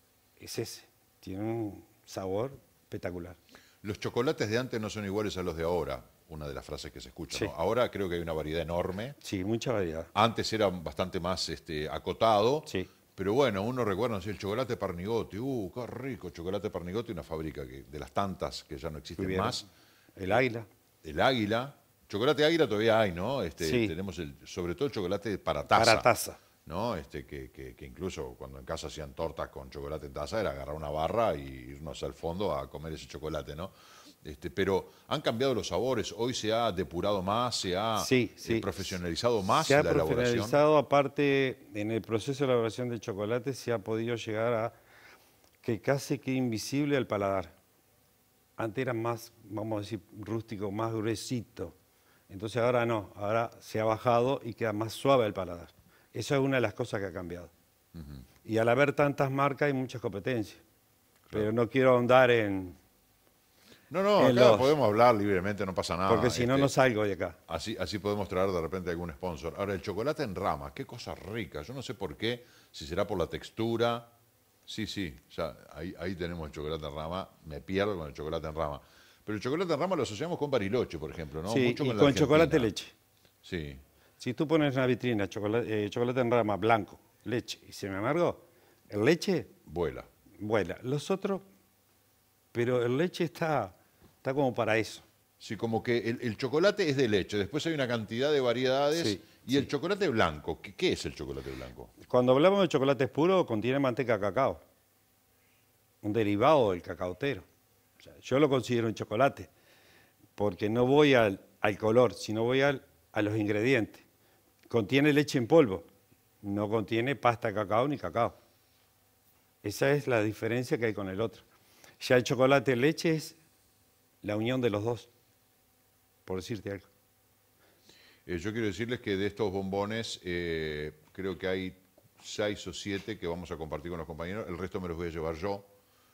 es ese. Tiene un sabor espectacular. Los chocolates de antes no son iguales a los de ahora, una de las frases que se escucha. Sí. ¿no? Ahora creo que hay una variedad enorme. Sí, mucha variedad. Antes era bastante más este, acotado. Sí. Pero bueno, uno recuerda así, el chocolate Parnigotti. Uh, qué rico, chocolate Parnigotti, una fábrica que, de las tantas que ya no existen más. El águila. El águila. Chocolate águila todavía hay, ¿no? Este, Sí. Tenemos el, sobre todo el chocolate para taza. Para taza. ¿no? Este, que, que- que incluso cuando en casa hacían tortas con chocolate en taza era agarrar una barra y irnos al fondo a comer ese chocolate, ¿no? Este, pero han cambiado los sabores, hoy se ha depurado más, se ha Sí, eh, sí. profesionalizado más Se ha la elaboración. profesionalizado, aparte, en el proceso de elaboración del chocolate se ha podido llegar a que casi que invisible al paladar. Antes era más, vamos a decir, rústico, más gruesito. Entonces ahora no, ahora se ha bajado y queda más suave el paladar. Esa es una de las cosas que ha cambiado. Y al haber tantas marcas hay muchas competencias. Pero no quiero ahondar en... No, no, acá los- podemos hablar libremente, no pasa nada. porque si no, este, no salgo de acá. Así, así podemos traer de repente algún sponsor. Ahora, el chocolate en rama, qué cosa rica. Yo no sé por qué, si será por la textura. Sí, sí, ya ahí, ahí tenemos el chocolate en rama. Me pierdo con el chocolate en rama. Pero el chocolate en rama lo asociamos con Bariloche, por ejemplo, ¿no? sí, Mucho y la con chocolate leche. Sí, Si tú pones en una vitrina chocolate, eh, chocolate en rama blanco, leche y semi amargo, el leche vuela. vuela. Los otros, pero el leche está, está como para eso. Sí, como que el, el chocolate es de leche. Después hay una cantidad de variedades. Sí, y el chocolate blanco, ¿qué, qué es el chocolate blanco? Cuando hablamos de chocolates puros, contiene manteca de cacao. un derivado del cacautero. O sea, yo lo considero un chocolate, porque no voy al, al color, sino voy al, a los ingredientes. Contiene leche en polvo, no contiene pasta de cacao ni cacao. Esa es la diferencia que hay con el otro. Ya el chocolate leche es la unión de los dos, por decirte algo. Eh, yo quiero decirles que de estos bombones eh, creo que hay seis o siete que vamos a compartir con los compañeros. El resto me los voy a llevar yo,